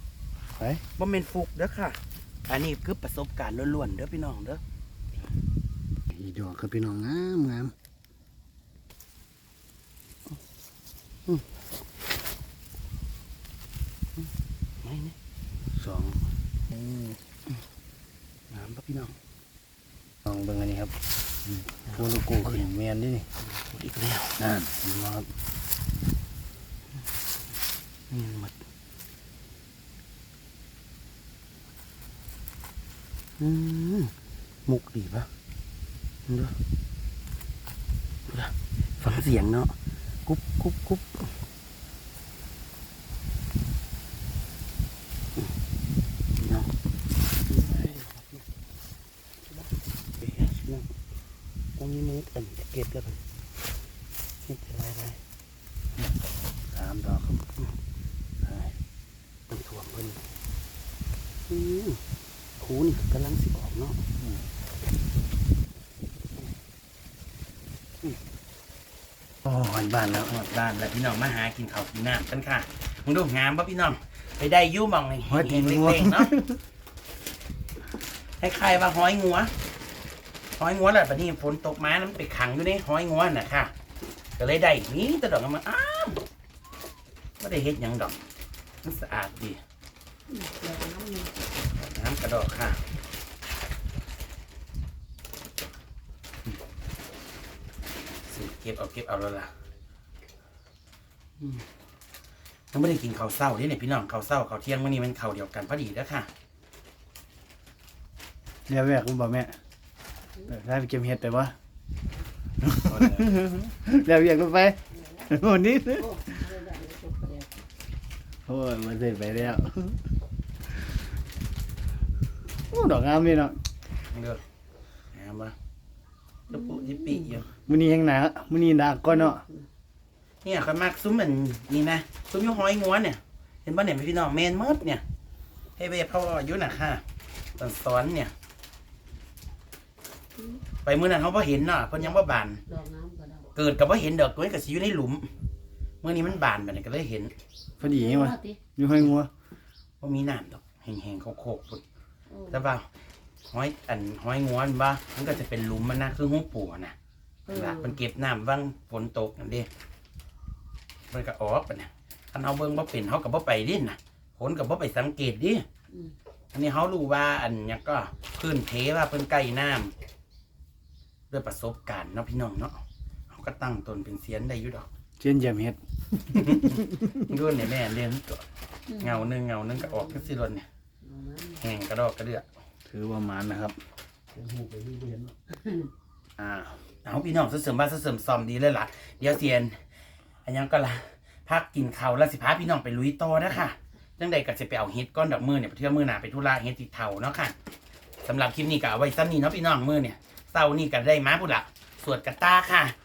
ไปบ่แม่นฟุกเด้อค่ะ อันนี้คือประสบการณ์ล้วนๆเด้อพี่น้องเด้ออีดอกครับพี่น้องงามงาม ไม่เนี่ยสองน้ำปะพี่น้องลองเบิ่งอันนี้ครับโคโลโก้ขึ้นแมนนี่นี่อีกแล้วนั่นเห็นบ่ครับนี่หมดอืมมุกดีปะดูดูฟังเสียงเนาะ กุ๊บกุ๊บกุ๊บพี่น้องตรงนี้มืดอันเก็บแล้วกันนี่จะอะไรไรสามดอกครับเป็นถ่วงเพิ่นอืมคูนี่กำลังสิออกเนาะโอ้หอน บ้านแล้วหอนบ้านแล้วพี่น้องมาหากินข้าวกินน้ำกันค่ะมึงดูงามปะพี่น้อง ไปได้อยุ่หมองเลยเห็นเล็กๆเนาะคล้ายๆว่าห้อยงัวห้อยงัวแหละปะนี่ฝนตกมาน้ำไปขังอยู่ในห้อยงัวน่ะค่ะ ก็เลยได้นี่แต่ดอกมันอ้าวไม่ได้เฮ็ดหยังดอก มันสะอาดดีน้ำกระดอกค่ะสิเก็บเอาเก็บเอาแล้วล่ะอืม ยังไม่ได้กินข้าวเศร้านี่เนี่ยพี่น้องข้าวเศร้าข้าวเที่ยงวันนี้มันข้าวเดียวกันพอดีแล้วค่ะเรียกแวกคุณบ่แม่ได้ไปเก็บเห็ดแต่ว่าเรียกแวกลงไปวันนี้โอ้ยมันเสร็จไปแล้วโอ้ดอกงามนี่เนาะเด้อหามาตะปุจิปีอยู่มื้อนี้ยังหนามื้อนี้หนักก่อนเนาะ เนี่ยข้อยมักซุ้มเหมือนนี่นะซุ้มอยูห้อยงัวเนี่ย เห็นป่ะเนี่ยพี่น้องเมนเมิดเนี่ยเฮเวพ่ออายุน่ะค่ะตอนสอนเนี่ย ไปมื้อนั้นเขาพอเห็นเนาะเพิ่นยังบ่บาน ดอกน้ำกระดอกเกิดกับว่าเห็นดอกตัวนี้ก็สิอยู่ในหลุมเมื่อนี้มันบานแบบนี้ก็เลยเห็นพอดีไงวะว่าติอยู่ให้งัวว่ามีน้ำดอกแห้งๆโคกๆพุ่นโอ้แต่ว่าห้อยอันห้อยงวนบ่มันก็จะเป็นหลุมมันนะคือหูปูนะเออละมันเก็บน้ำว่างฝนตกนั่นเด้ มันก็ออกไปนะอันเอาเบิ่งบ่เป็นเฮาก็บ่ไปดิน่ะฝนก็บ่ไปสังเกตดิอืม อันนี้เฮารู้ว่าอันเนี้ยก็พื้นเพว่าเพิ่นใกล้น้ำด้วยประสบการณ์เนาะพี่น้องเนาะเฮาก็ตั้งตนเป็นเสียนได้อยู่ดอก เจียนเยี่ยมเห็ดดูเนี่ยแม่เรียนตัวเงาหนึ่งเงาหนึ่งก็ออกก็สิรนเนี่ยดอกน้ำแห้งกระดอกกระเดือกถือว่าหมานนะครับ อ่าเอาพี่น้องเสริมบ้านเสริมซอมดีเลยล่ะ เดี๋ยวเซียน อันยังก็ละพักกินข้าวแล้วสิพาพี่น้องไปลุยต่อนะค่ะจังใดก็จะไปเอาเฮ็ดก้อนดอกมือเนี่ยไปเที่ยวมือหนาไปทุระเฮ็ดติดเถาเนาะค่ะสำหรับคลิปนี้ก็เอาไว้ซ้ำนี้เนาะพี่น้องมือเนี่ยเต้านี่ก็ได้มาพุ่นละสวดกระตาค่ะ